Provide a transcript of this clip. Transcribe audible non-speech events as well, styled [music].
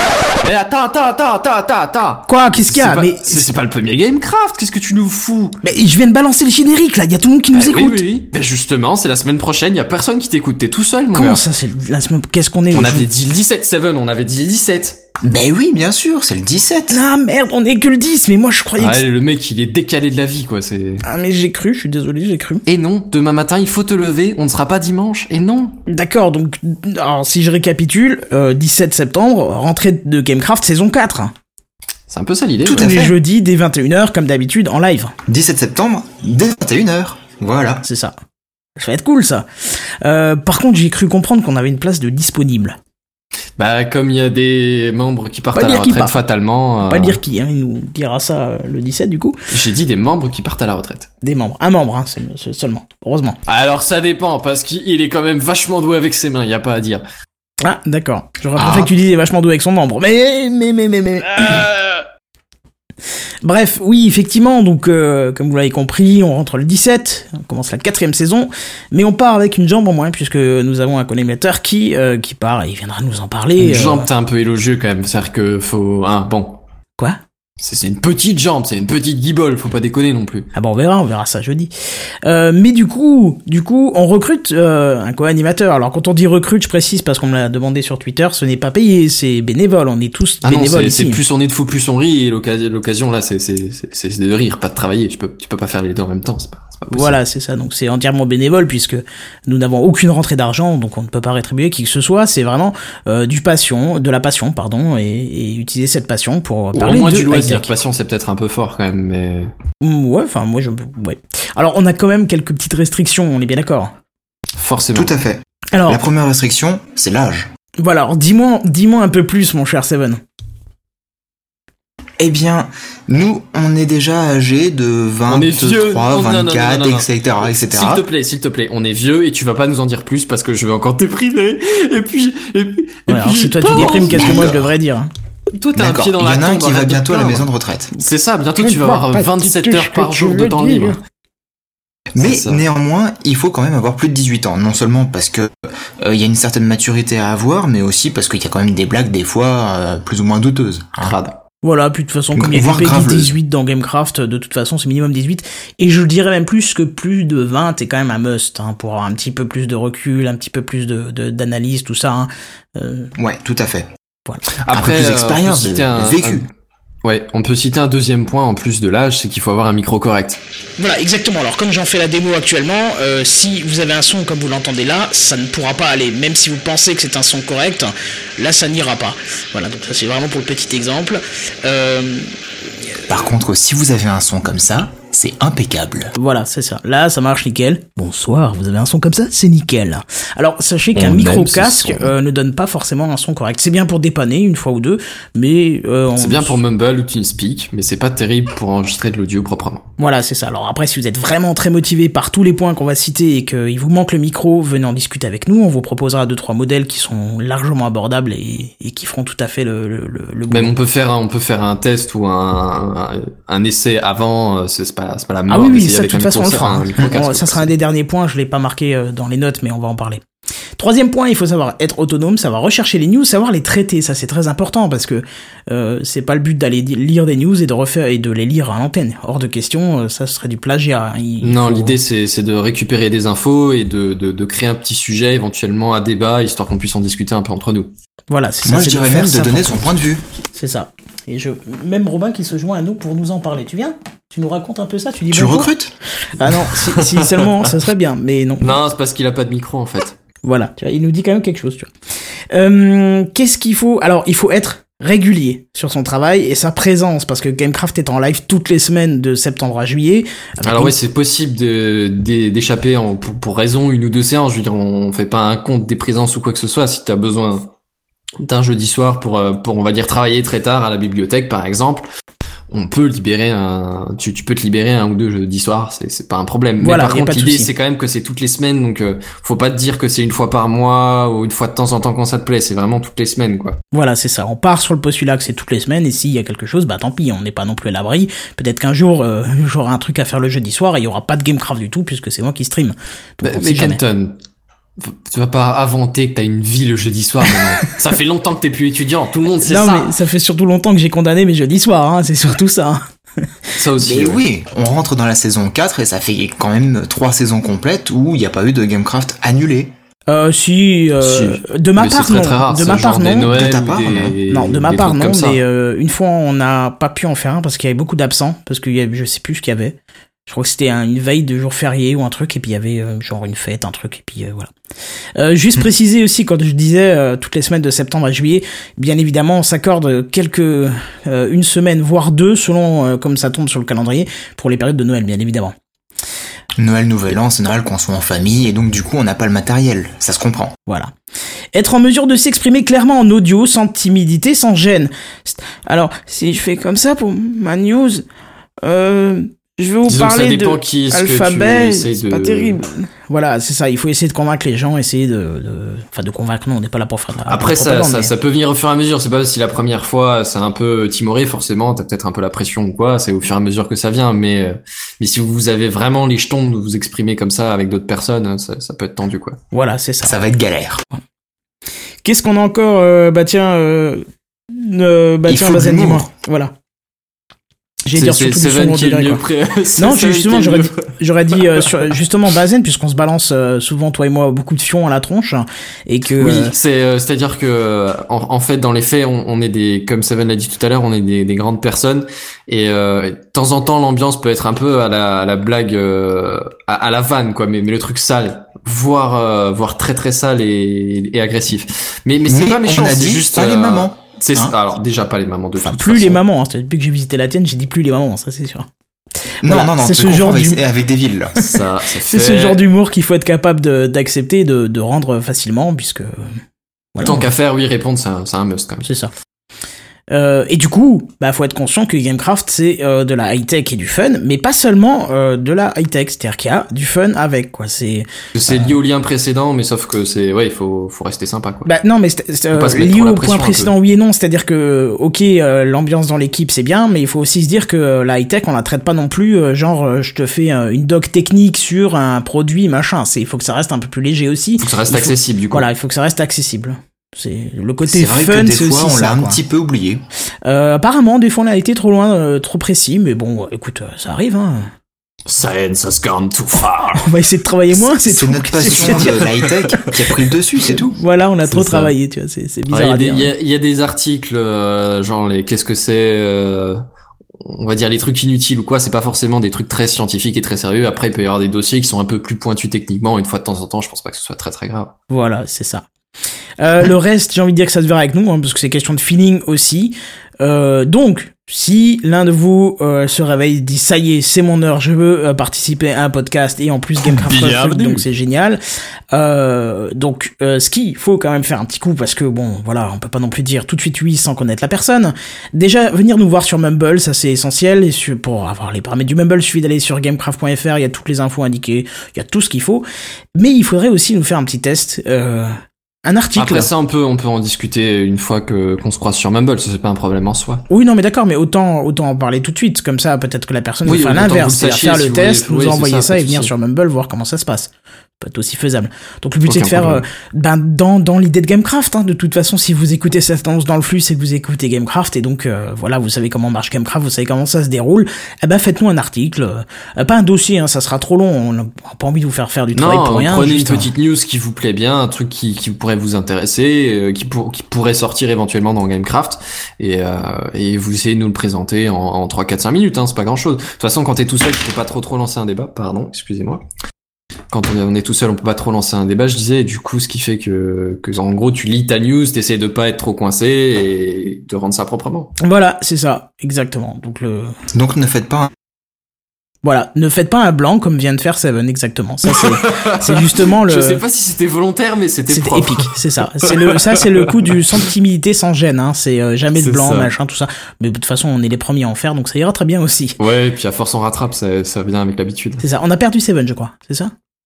Eh, attends, attends, attends, attends, attends, attends. Quoi, qu'est-ce qu'il y C'est a pas- mais, c'est c'est pas le premier Gamecraft, qu'est-ce que tu nous fous mais je viens de balancer le générique là, il y a tout le monde qui nous Eh écoute. Oui, oui, oui. Ben justement, c'est la semaine prochaine, y a personne qui t'écoute, t'es tout seul, mon Comment gars. ça, c'est la semaine Qu'est-ce qu'on est On le avait jour- dit le 17, Seven, on avait dit le 17. Mais Ben oui, bien sûr, c'est le 17. Ah merde, on est que le 10, mais moi je croyais que. Ouais, le mec, il est décalé de la vie, quoi, c'est... Ah mais j'ai cru, je suis désolé, j'ai cru. Et non, demain matin, il faut te lever, on ne sera pas dimanche, et non. D'accord, donc alors si je récapitule, euh, 17 septembre, rentrée de Gamecraft saison 4. C'est un peu ça l'idée. Tout ouais. à Tous les fait. jeudis dès 21h comme d'habitude en live. 17 septembre, dès 21h. Voilà. C'est ça. Ça va être cool ça. Euh, par contre, j'ai cru comprendre qu'on avait une place de disponible. Bah, comme il y a des membres qui partent Pas à la dire qui retraite part. fatalement... euh, Pas dire qui, hein, il nous dira ça euh, le 17 du coup. J'ai dit des membres qui partent à la retraite. Des membres, un membre, hein, c'est- c'est seulement. Heureusement. Alors ça dépend, parce qu'il est quand même vachement doué avec ses mains, y a pas à dire. Ah, d'accord. J'aurais Ah. préféré que tu dises vachement doux avec son membre. Mais, mais, mais, mais, mais. Euh. Bref, oui, effectivement, donc, euh, comme vous l'avez compris, on rentre le 17, on commence la quatrième saison, mais on part avec une jambe en moins, puisque nous avons un collimateur qui, euh, qui part, et il viendra nous en parler. Une euh, jambe, t'es un peu élogieux quand même, c'est-à-dire que faut... Hein, bon, Quoi C'est c'est une petite jambe, c'est une petite guibole, faut pas déconner non plus. Ah bon, on verra, on verra ça jeudi. Euh, mais du coup, du coup, on recrute euh, un co-animateur. Alors quand on dit recrute, je précise parce qu'on me l'a demandé sur Twitter, ce n'est pas payé, c'est bénévole. On est tous Ah non, bénévoles c'est ici. c'est plus on est de fou, plus on rit, et l'occasion l'occasion, là, c'est c'est- c'est- c'est de rire, pas de travailler. Tu peux, tu peux pas faire les deux en même temps, c'est pas, c'est pas possible. Voilà, c'est ça. Donc c'est entièrement bénévole puisque nous n'avons aucune rentrée d'argent, donc on ne peut pas rétribuer qui que ce soit. C'est vraiment euh, du passion, de la passion, pardon, et, et utiliser cette passion pour Ou parler au moins de du loisir. high-tech. Passion, c'est peut-être un peu fort quand même, mais. Mm, Ouais, enfin moi je, ouais. Alors on a quand même quelques petites restrictions, on est bien d'accord. Forcément. Tout à fait. Alors La première restriction, c'est l'âge. voilà, alors, dis-moi, dis-moi un peu plus, mon cher Seven. Eh bien, nous, on est déjà âgés de 23, On est vieux. Non, non, non, 24, non, non, non. etc., etc. S'il te plaît, s'il te plaît, on est vieux et tu vas pas nous en dire plus parce que je vais encore te priver. Et puis, et puis, et Ouais, alors puis c'est j'y toi tu pense. déprimes, qu'est-ce que moi je D'accord. devrais dire hein Toi, t'as un D'accord. pied Il y dans en la a un tombe, qui va arrête de bientôt à la plaindre. maison de retraite. C'est ça, bientôt tu vas avoir 27 heures par jour de temps libre. Mais ça. néanmoins, il faut quand même avoir plus de 18 ans. Non seulement parce que euh, il y a une certaine maturité à avoir, mais aussi parce qu'il y a quand même des blagues des fois euh, plus ou moins douteuses. hein. Crade. Voilà, puis de toute façon, comme il y a Voire du PEGI graveleuse. 18 dans Gamecraft, de toute façon, c'est minimum 18. Et je dirais même plus que plus de 20 est quand même un must, hein, pour avoir un petit peu plus de recul, un petit peu plus de, de- d'analyse, tout ça. hein. Euh, Ouais, tout à fait. voilà. peu plus euh, on peut d'expérience, citer de- un- vécu. un- Ouais, on peut citer un deuxième point en plus de l'âge, c'est qu'il faut avoir un micro correct. Voilà, exactement. Alors, comme j'en fais la démo actuellement, euh, si vous avez un son comme vous l'entendez là, ça ne pourra pas aller. Même si vous pensez que c'est un son correct, là, ça n'ira pas. Voilà, donc ça, c'est vraiment pour le petit exemple. Euh, Par contre, si vous avez un son comme ça, c'est impeccable. Voilà, c'est ça. Là, ça marche nickel. Bonsoir, vous avez un son comme ça C'est nickel. Alors, sachez qu'un On aime micro-casque ce son. euh, ne donne pas forcément un son correct. C'est bien pour dépanner une fois ou deux, mais... euh, on- C'est bien pour Mumble ou TeamSpeak, mais c'est pas terrible pour enregistrer de l'audio proprement. Voilà, c'est ça. Alors après, si vous êtes vraiment très motivé par tous les points qu'on va citer et qu'il vous manque le micro, venez en discuter avec nous. On vous proposera deux trois modèles qui sont largement abordables et, et qui feront tout à fait le, le, le, le Même boulot. on peut faire, un- on peut faire un test ou un, un, un essai avant, euh, c'est c'est pas, c'est pas la mort. Ah oui, oui, d'essayer ça de avec toute un façon on le micro- fera. un hein. micro-casque. On- ça sera un des derniers points, je l'ai pas marqué euh, dans les notes, mais on va en parler. Troisième point, il faut savoir être autonome, savoir rechercher les news, savoir les traiter. Ça c'est très important parce que euh, c'est pas le but d'aller di- lire des news et de refaire et de les lire à l'antenne. Hors de question, euh, ça serait du plagiat. hein. Il Non, faut- l'idée c'est c'est de récupérer des infos et de, de, de créer un petit sujet, éventuellement un débat, histoire qu'on puisse en discuter un peu entre nous. Voilà, c'est ça. Moi, c'est je dirais même faire de ça donner pour- son point de vue. C'est ça. Et je même Robin qui se joint à nous pour nous en parler. Tu viens Tu nous racontes un peu ça Tu dis Tu bonjour recrutes Ah non, si, si seulement, ça serait bien, mais non. Non, c'est parce qu'il a pas de micro en fait. Voilà, tu vois, il nous dit quand même quelque chose, tu vois. Euh, Qu'est-ce qu'il faut Alors, il faut être régulier sur son travail et sa présence, parce que Gamecraft est en live toutes les semaines de septembre à juillet. Avec Alors une- ouais, c'est possible de- d'é- d'échapper en- pour, pour raison une ou deux séances. Je veux dire, on fait pas un compte des présences ou quoi que ce soit. Si t'as besoin d'un jeudi soir pour euh, pour on va dire travailler très tard à la bibliothèque par exemple, on peut libérer un. Tu, tu peux te libérer un ou deux jeudi soir. C'est c'est pas un problème. Mais Voilà, par y a contre, pas de l'idée souci. c'est quand même que c'est toutes les semaines. Donc euh, faut pas te dire que c'est une fois par mois ou une fois de temps en temps quand ça te plaît. C'est vraiment toutes les semaines quoi. Voilà, c'est ça. On part sur le postulat que c'est toutes les semaines, et s'il y a quelque chose, bah tant pis, on n'est pas non plus à l'abri. Peut-être qu'un jour, euh, [laughs] j'aurai un truc à faire le jeudi soir et il y aura pas de Gamecraft du tout, puisque c'est moi qui stream. Donc, Bah, Mais, on mais sait jamais. Kenton, tu vas pas inventer que t'as une vie le jeudi soir. [laughs] maintenant. ça fait longtemps que t'es plus étudiant. Tout le monde sait non, ça. mais ça fait surtout longtemps que j'ai condamné mes jeudis soirs, hein, c'est surtout ça. hein. Ça aussi. Mais ouais. oui, on rentre dans la saison 4 et ça fait quand même 3 saisons complètes où il n'y a pas eu de Gamecraft annulé. Euh, si, euh, Si. de ma Mais c'est part, très, non. très rare, de ça, ma genre part, des non. Noël De ta ou part, des- Non, de ma des part, trucs non, comme ça. mais euh, une fois, on n'a pas pu en faire un parce qu'il y avait beaucoup d'absents, parce que je sais plus ce qu'il y avait. Je crois que c'était un- une veille de jour férié ou un truc, et puis il y avait euh, genre une fête, un truc, et puis euh, voilà. Euh, [laughs] juste préciser aussi, quand je disais euh, toutes les semaines de septembre à juillet, bien évidemment, on s'accorde quelques... euh, une semaine, voire deux, selon euh, comme ça tombe sur le calendrier, pour les périodes de Noël, bien évidemment. Noël, Nouvel An, c'est normal qu'on soit en famille et donc du coup on n'a pas le matériel, ça se comprend. Voilà. Être en mesure de s'exprimer clairement en audio, sans timidité, sans gêne. C'est- Alors, si je fais comme ça pour ma news, euh, je vais vous Disons que ça parler de dépend qui ce que tu alphabet, essayes c'est de- pas terrible. Voilà, c'est ça, il faut essayer de convaincre les gens, essayer de... de- Enfin, de, convaincre, non, on n'est pas là pour faire... la- la Après, ça, propagande, ça, mais- ça peut venir au fur et à mesure. C'est pas si la première fois, c'est un peu timoré, forcément, t'as peut-être un peu la pression ou quoi. C'est au fur et à mesure que ça vient. Mais, euh, mais si vous avez vraiment les jetons de vous exprimer comme ça avec d'autres personnes, hein, ça, ça peut être tendu, quoi. Voilà, c'est ça. Ça va être galère. Qu'est-ce qu'on a encore euh, Bah tiens, euh, euh, bah Il tiens, faut de Bazen, l'humour. dis-moi. Voilà. J'ai dire C'est- surtout c'est du Seven second qui est le degré, mieux quoi. pré- [laughs] c'est Non, Seven justement, qui est le j'aurais mieux dit, j'aurais dit euh, sur- justement Bazen, puisqu'on se balance euh, souvent toi et moi beaucoup de fions à la tronche et que Oui, euh, c'est euh, c'est-à-dire que euh, en, en fait dans les faits on, on est des comme Seven l'a dit tout à l'heure on est des, des grandes personnes et euh, de temps en temps l'ambiance peut être un peu à la, à la blague euh, à, à la vanne quoi mais, mais le truc sale voire euh, voire très très sale et, et agressif mais mais c'est Mais pas méchant on a c'est dit juste pas les euh, mamans. c'est hein. alors déjà pas les mamans de enfin, toute plus les façon. mamans. hein. C'est- Depuis que j'ai visité la tienne, j'ai dit plus les mamans, hein, ça c'est sûr. Voilà, non, non, non, c'est tu ce comprends genre avec, d'humour. avec des villes. là. ça, ça [laughs] C'est ce fait- genre d'humour qu'il faut être capable de- d'accepter, et de, de rendre facilement, puisque euh, voilà. tant qu'à faire oui répondre c'est un, c'est un must quand même C'est ça. Euh, et du coup, bah faut être conscient que Gamecraft c'est euh, de la high tech et du fun, mais pas seulement euh, de la high tech, c'est-à-dire qu'il y a du fun avec quoi. C'est c'est lié au lien précédent mais sauf que c'est ouais il faut faut rester sympa quoi bah non mais c'est- c'est, Faut pas euh, se mettre lié trop la au pression point un peu. précédent oui et non, c'est-à-dire que ok euh, l'ambiance dans l'équipe c'est bien, mais il faut aussi se dire que euh, la high tech on la traite pas non plus euh, genre euh, je te fais euh, une doc technique sur un produit machin, c'est il faut que ça reste un peu plus léger aussi. faut que ça reste Il faut- accessible du coup Voilà, il faut que ça reste accessible. C'est le côté C'est vrai fun, que des c'est fois aussi on ça, l'a un quoi. petit peu oublié. Euh, apparemment, des fois, on a été trop loin, euh, trop précis, mais bon, euh, écoute, euh, ça arrive. Hein. [laughs] Science has gone too far. On va essayer de travailler moins, c'est C'est tout. notre Qu'est-ce que [laughs] je passion veux dire de l'high-tech qui a pris le dessus, c'est [laughs] tout. Voilà, on a C'est trop ça. travaillé, tu vois, c'est c'est Il y, bizarre a à des- dire. il y a- il y a des articles, euh, genre les qu'est-ce que c'est, euh, on va dire les trucs inutiles ou quoi. C'est pas forcément des trucs très scientifiques et très sérieux. Après, il peut y avoir des dossiers qui sont un peu plus pointus techniquement. Une fois de temps en temps, je pense pas que ce soit très très grave. Voilà, c'est ça. Euh, le reste, j'ai envie de dire que ça se verra avec nous, hein, parce que c'est question de feeling aussi. Euh, donc, si l'un de vous euh, se réveille et dit ça y est, c'est mon heure, je veux euh, participer à un podcast et en plus Gamecraft, Club, Bienvenue. donc c'est génial. Euh, donc, euh, ce qu'il faut quand même faire un petit coup, parce que bon, voilà, on peut pas non plus dire tout de suite oui sans connaître la personne. Déjà, venir nous voir sur Mumble, ça c'est essentiel. Et sur- pour avoir les paramètres du Mumble, il suffit d'aller sur gamecraft.fr, il y a toutes les infos indiquées, il y a tout ce qu'il faut. Mais il faudrait aussi nous faire un petit test, euh, un article. Après ça, on peut on peut en discuter une fois que qu'on se croise sur Mumble. Ça c'est pas un problème en soi. Oui, non, mais d'accord, mais autant, autant en parler tout de suite. Comme ça, peut-être que la personne va Oui, faire autant que vous le l'inverse. C'est-à-dire sachiez, faire si le vous test, voulez- nous oui, c'est envoyer ça, ça, pas et de venir souci. sur Mumble, voir comment ça se passe. Peut être aussi faisable. Donc le but c'est de Aucun faire euh, ben, problème. dans, dans l'idée de Gamecraft. hein. De toute façon, si vous écoutez cette annonce dans le flux, c'est que vous écoutez Gamecraft. Et donc euh, voilà, vous savez comment marche Gamecraft, vous savez comment ça se déroule. Eh ben faites-nous un article. Euh, pas un dossier, hein, ça sera trop long. On n'a pas envie de vous faire faire du travail Non, pour rien. prenez une juste hein. un- petite news qui vous plaît bien, un truc qui, qui pourrait vous intéresser, euh, qui, pour- qui pourrait sortir éventuellement dans Gamecraft, et, euh, et vous essayez de nous le présenter en, en 3, 4, 5 minutes, hein, c'est pas grand-chose. De toute façon, quand t'es tout seul, tu peux pas trop trop lancer un débat, pardon, excusez-moi. Quand on est, on est tout seul, on peut pas trop lancer un débat, je disais, et du coup, ce qui fait que, que en gros, tu lis ta news, t'essayes de pas être trop coincé et de rendre ça proprement. Voilà, c'est ça, exactement. Donc le Donc ne faites pas voilà, ne faites pas un blanc comme vient de faire Seven, exactement. Ça [laughs] c'est c'est justement le. Je sais pas si c'était volontaire, mais c'était C'était propre. épique, c'est ça. C'est le, ça c'est le coup du sans timidité, sans gêne. Hein. C'est euh, jamais de C'est blanc, ça. machin, tout ça. Mais de toute façon, on est les premiers à en faire, donc ça ira très bien aussi. Ouais, et puis à force on rattrape, ça, ça vient avec l'habitude. C'est ça. On a perdu Seven, je crois. C'est ça.